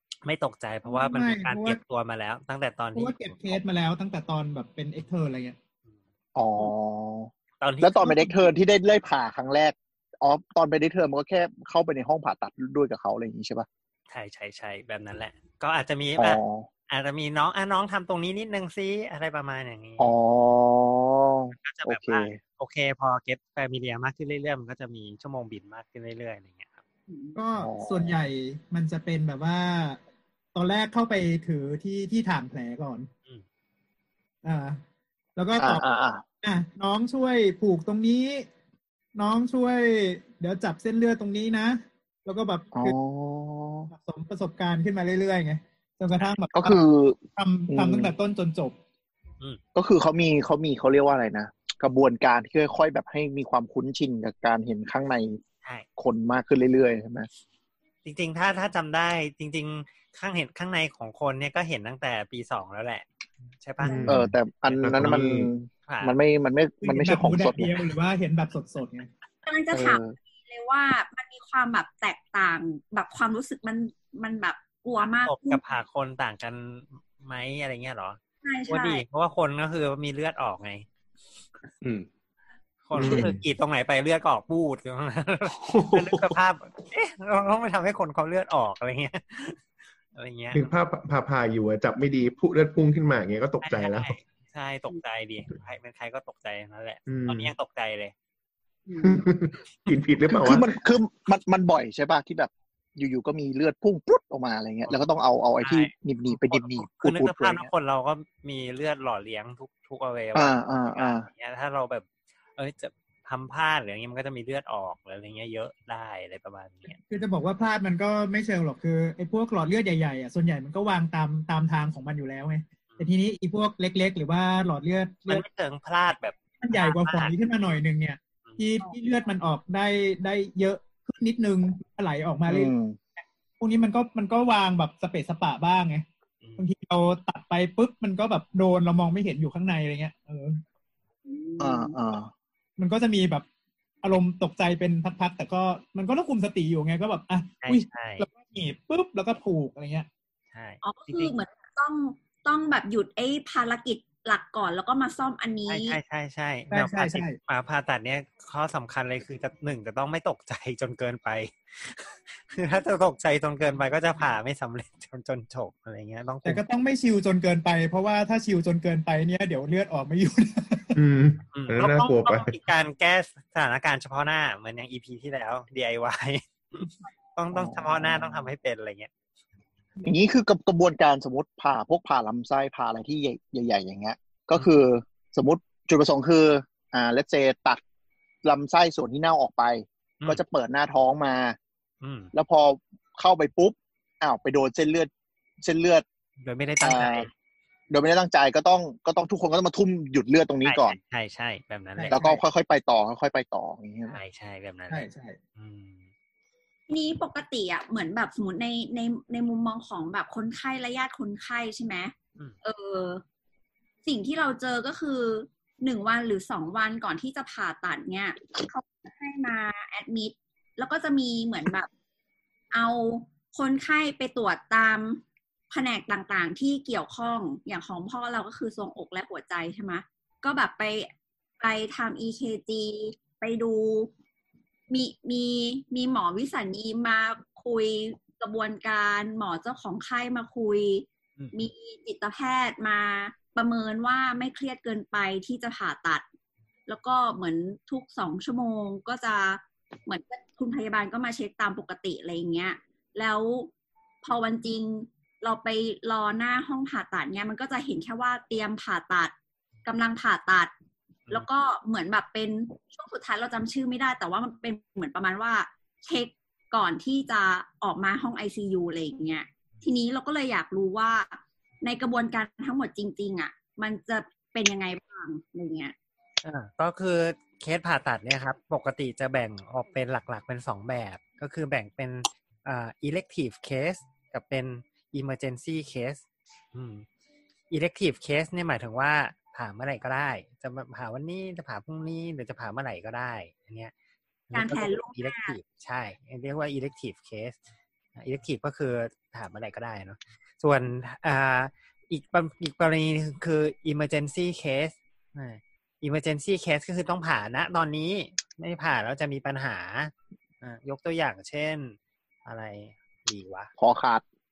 ไม่ตกใจเพราะว่ามันมีการเก็บตัวมาแล้ว ตั้งแต่ตอน เพราะ ที่ ว่าเก็บเคสมาแล้วตั้งแต่ตอนแบบเป็นเอ็กเทอร์อะไรเงี้ย อ๋อ ตอนที่ แล้วตอนไปเด็กเทิร์นที่ได้เลื่อยผ่าครั้งแรก อ๋อ ตอนไปเด็กเทิร์นมันก็แค่เข้าไปในห้องผ่าตัดด้วยกับเขาอะไรอย่างนี้ใช่ปะ ใช่ใช่ใช่แบบนั้นแหละ ก็อาจจะมี อ๋อ ว่าอาจจะมีน้องอ่ะน้องทำตรงนี้นิดนึงซิอะไรประมาณอย่างนี้ อ๋อ ก็จะ โอ แบบ เค ว่าโอเค พอเก็ตแฟมิเลียมากขึ้นเรื่อยๆมันก็จะมีชั่วโมงบินมากขึ้นเรื่อยๆอะไรอย่างเงี้ยครับ ก็ อ๋อ ส่วนใหญ่มันจะเป็นแบบว่า ตอนแรกเข้าไปถือที่ที่ฐานแผลก่อน อ่า แล้วก็ต่ อ่า อ อ่าอ่า อ่ะน้องช่วยผูกตรงนี้ น้องช่วย เดี๋ยวจับเส้นเลือดตรงนี้นะ แล้วก็แบบ อ๋อ คือสะสมประสบการณ์ขึ้นมาเรื่อยๆไงจนกระทั่งแบบ ก็คือ ทำทำตั้งแต่ต้นจนจบ ก็คือเขามีเขามีเขาเรียกว่าอะไรนะ กระบวนการที่ค่อยๆแบบให้มีความคุ้นชินกับการเห็นข้างใน ใช่ คนมากขึ้นเรื่อยๆใช่ไหม จริงๆ ถ้าถ้าจำได้จริง ๆ ข้างเห็นข้างในของคนเนี่ยก็เห็นตั้งแต่ปีสองแล้วแหละ ใช่ปะ อืม เออ แต่อันนั้นมัน ผ่า มันไม่ มันไม่ มันไม่ใช่ของสด เห็นแบบหมูแเดียว นะ หรือว่าเห็นแบบสดๆไง กำลังจะถามเลยว่ามันมีความแบบแตกต่าง แบบความรู้สึกมันมันแบบกลัวมาก ตบกับผ่าคนต่างกันไหมอะไรเงี้ยเหรอ ใช่ ว่า ใช่ ดีเพราะว่าคนก็คือมีเลือดออกไง อืม คน อืม ก็คือกรีดตรงไหนไปเลือดก็ออกปู ดอยู่ตรงนั้นแล้วนึกสภาพ เอ๊ะเราต้องไปทำให้คนเขาเลือดออกอะไรเงี้ยอะไรเงี้ย คือภาพพาพาอยู่อะจับไม่ดีพุ่งเลือดพุ่งขึ้นมาอย่างเงี้ยก็ตกใจแล้ว ช่ใช่ตกใจดีใครเป็นใครก็ตกใจนั่นแหละ อืม ตอนนี้ยังตกใจเลย อืม Hmm. กินผิดหรือเปล่า คื วะ อมันคือมันมันบ่อยใช่ป่ะที่แบบอยู่ๆก็มีเลือดพุ่งปุ๊บออกมาอะไรเงี้ยแล้วก็ต้องเอาเอาไอ้ที่หนีบหนีบๆไปดิบหนีบ คื อุ อ ด นึก อุด ส อะไร ภาพนะ เงี้ย คนเราก็มีเลือดหล่อเลี้ยงทุกทุกอวัยวะ อ่าอ่าอ่า อย่างเงี้ยถ้าเราแบบ เอ้ยจะทำพลาดหรืออย่างเงี้ยมันก็จะมีเลือดออกหรืออะไรเงี้ยเยอะได้อะไรประมาณเนี้ย คือจะบอกว่าพลาดมันก็ไม่เชิงหรอกคือไอ้พวกหลอดเลือดใหญ่ๆอ่ะส่วนใหญ่มันก็วางตามตามทางของมันอยู่แล้วไงแต่ทีนี้ไอ้พวกเล็ก ๆ หรือว่าหลอดเลือด มันเลือด ไม่เชิงพลาดแบบ มันใหญ่กว่าฝอยขึ้นมาหน่อยนึงเนี่ยที่ที่เลือดมันออกได้ได้เยอะขึ้นนิดนึงไหลออกมา อื เรื่อย ม ๆพวกนี้มันก็มันก็วางแบบสเปซสปะบ้างไง อืม บางทีเราตัดไปปุ๊บมันก็แบบโดนเรามองไม่เห็นอยู่ข้างในอะไรเงี้ยเออ อ่าอ่า มันก็จะมีแบบอารมณ์ตกใจเป็นพักๆแต่ก็มันก็ต้องคุมสติอยู่ไงก็แบบอ่ะ ใช่ อุ้ย ใช่ แล้วก็หนีบปุ๊บแล้วก็ผูกอะไรเงี้ย ใช่ อ๋อก็คือเหมือนต้องต้องแบบหยุดไอ้ภารกิจหลักก่อนแล้วก็มาซ่อมอันนี้ ใช่ใช่ใช่ใช่ ใช่ แบบ ใช่ ผ่าตัด ใช่ ผ่าผ่าตัดเนี่ยข้อสำคัญเลยคือจะหนึ่งจะต้องไม่ตกใจจนเกินไป คือถ้าจะตกใจจนเกินไปก็จะผ่าไม่สำเร็จจนจนจบอะไรเงี้ยต้องคุ แต่ ม ก็ต้องไม่ชิวจนเกินไป เพราะว่าถ้าชิวจนเกินไปเนี่ยเดี๋ยวเลือดออกไม่อยู่ อืม อืม อันนั้ ต้องต้นน่าอง กลัวไป ต้องมีการแก้สถานการณ์เฉพาะหน้าเหมือนอย่าง EP ที่แล้ว DIY ต้องต้องเฉพาะหน้าต้องทำให้เป็นอะไรเงี้ย อย่างนี้คือกระกระบวนการสมมติผ่าพวกผ่าลำไส้ผ่าอะไรที่ใหญ่ใหญ่ ๆ อย่างเงี้ย ก็คือสมมติจุดประสงค์คือ อ่าเลเซตัดลำไส้ส่วนที่เน่าออกไป ก็จะเปิดหน้าท้องมา อืม แล้วพอเข้าไปปุ๊บอ้าวไปโดนเส้นเลือดเส้นเลือด โดยไม่ได้ตั้งใจ อ่าโดยไม่ได้ตั้งใจก็ต้องก็ต้องทุกคนก็ต้องมาทุ่มหยุดเลือดตรงนี้ก่อน ใช่ใช่ใช่แบบนั้นแหละ แล้วก็ค่อยๆไปต่อค่อยๆไปต่ออย่างเงี้ย ใช่ใช่แบบนั้นแห ใช่ ละ ใช่ อืม นี้ปกติอ่ะเหมือนแบบสมมติในในในมุมมองของแบบคนไข้และญาติคนไข้ใช่ไหม อืม เออสิ่งที่เราเจอก็คือหนึ่งวันหรือสองวันก่อนที่จะผ่าตัดเนี่ยเขาให้มาแอดมิดแล้วก็จะมีเหมือนแบบ เอาคนไข้ไปตรวจตามแผนกต่างๆ ที่เกี่ยวข้องอย่างของพ่อเราก็คือทรวงอกและหัวใจใช่ไหมก็แบบไปไปทำ EKG ไปดูมีมีมีหมอวิสัญญีมาคุยกระบวนการหมอเจ้าของไข้มาคุย อืม มีจิตแพทย์มาประเมินว่าไม่เครียดเกินไปที่จะผ่าตัด แล้วก็เหมือนทุกสองชั่วโมงก็จะเหมือนคุณพยาบาลก็มาเช็คตามปกติอะไรอย่างเงี้ย แล้วพอวันจริงเราไปรอหน้าห้องผ่าตัดเนี่ยมันก็จะเห็นแค่ว่าเตรียมผ่าตัดกำลังผ่าตัด ม แล้วก็เหมือนแบบเป็นช่วงสุดท้ายเราจำชื่อไม่ได้ แต่ว่ามันเป็นเหมือนประมาณว่าเช็คก่อนที่จะออกมาห้อง ICU อะไรอย่างเงี้ยทีนี้เราก็เลยอยากรู้ว่า ในกระบวนการทั้งหมดจริง ๆ อ่ะ มันจะเป็นยังไงบ้างอะไรเงี้ย อ่าก็คือเคสผ่าตัดเนี่ยครับ ปกติจะแบ่งออกเป็นหลักๆ เป็นสองแบบ ก็คือแบ่งเป็นอ่า elective case กับเป็น emergency case อืม elective case เนี่ยหมายถึงว่าผ่าเมื่อไหร่ก็ได้ จะผ่าวันนี้จะผ่าพรุ่งนี้หรือจะผ่าเมื่อไหร่ก็ได้อันเนี้ย การแพลนล่วงหน้า อิเล็กทีฟใช่ เรียกว่า elective case อ่า elective ก็คือถามอะไรก็ได้เนอะส่วนอ่าอีกประอีกกรณีหนึ่งคือ emergency case อ่า emergency case ก็คือต้องผ่านะ ตอนนี้ไม่ผ่าแล้วจะมีปัญหาอ่ายกตัวอย่างเช่นอะไรดีวะ พอขาด